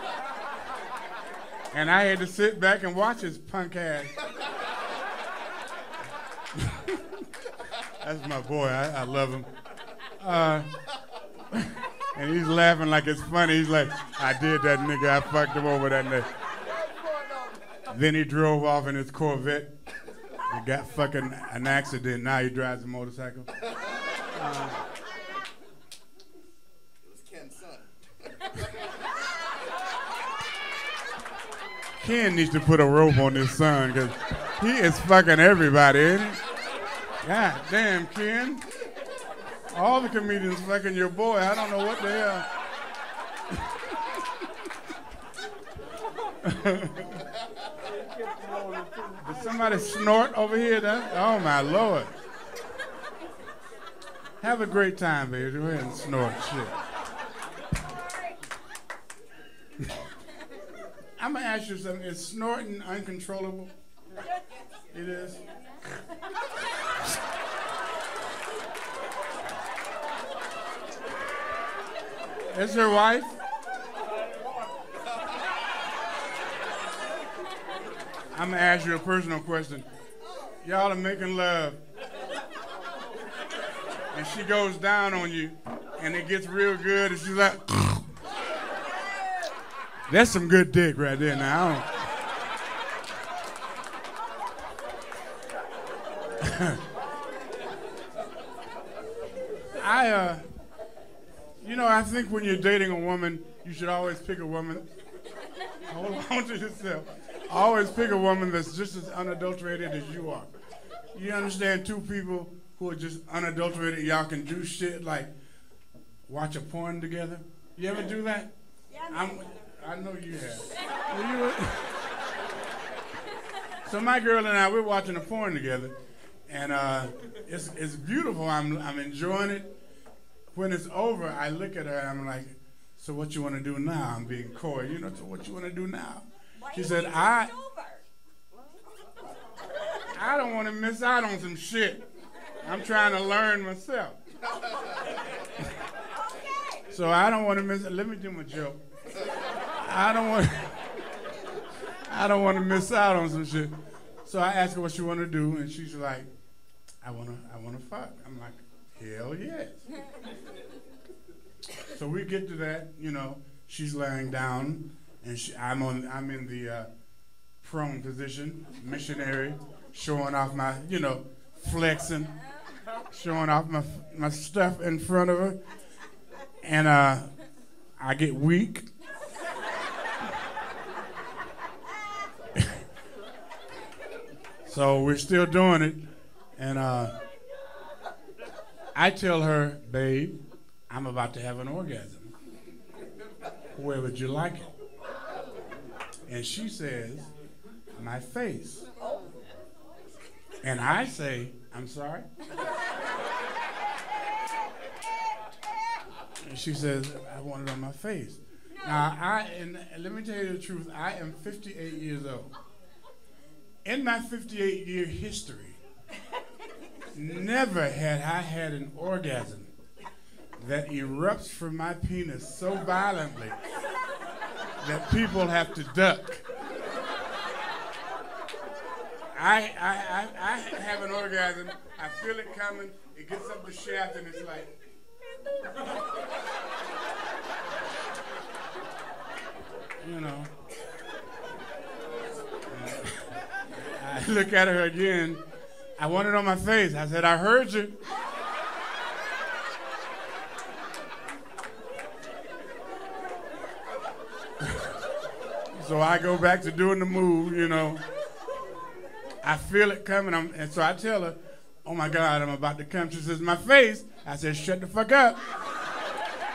And I had to sit back and watch his punk ass. That's my boy. I, I love him. Uh, and he's laughing like it's funny. He's like, I did that nigga. I fucked him over that night. Then he drove off in his Corvette. He got fucking an accident. Now he drives a motorcycle. Ken needs to put a rope on his son because he is fucking everybody, is God damn, Ken. All the comedians fucking your boy. I don't know what the hell. Did somebody snort over here? That, oh my lord. Have a great time, baby. Go ahead and snort shit. I'm gonna ask you something. Is snorting uncontrollable? It is. Is her wife? I'm gonna ask you a personal question. Y'all are making love, and she goes down on you, and it gets real good, and she's like. That's some good dick right there now. I don't- I, uh, you know, I think when you're dating a woman, you should always pick a woman. Hold on to yourself. Always pick a woman that's just as unadulterated as you are. You understand two people who are just unadulterated, y'all can do shit like watch a porn together. You ever do that? I'm, I know you have. Well, you were- so my girl and I, we're watching a porn together, and uh, it's it's beautiful. I'm I'm enjoying it. When it's over, I look at her and I'm like, "So what you want to do now?" I'm being coy, you know. So what you want to do now? She said, "I I don't want to miss out on some shit. I'm trying to learn myself." So I don't want to miss. Let me do my joke. I don't want. I don't want to miss out on some shit. So I asked her what she want to do, and she's like, "I want to. I want to fuck." I'm like, "Hell yes." so we get to that. You know, she's laying down, and she, I'm on. I'm in the uh, prone position, missionary, showing off my. You know, flexing, showing off my my stuff in front of her and uh, I get weak. so we're still doing it, and uh, I tell her, "Babe, I'm about to have an orgasm. Where would you like it?" And she says, my face. And I say, I'm sorry. And she says, I want it on my face. Now, I, and let me tell you the truth, I am 58 years old. In my 58 year history, never had I had an orgasm that erupts from my penis so violently that people have to duck. I, I, I, I have an orgasm, I feel it coming, it gets up the shaft, and it's like, you know. I look at her again. I want it on my face. I said, I heard you. so I go back to doing the move, you know. I feel it coming. I'm, and so I tell her, oh my God, I'm about to come. She says, my face. I said, shut the fuck up.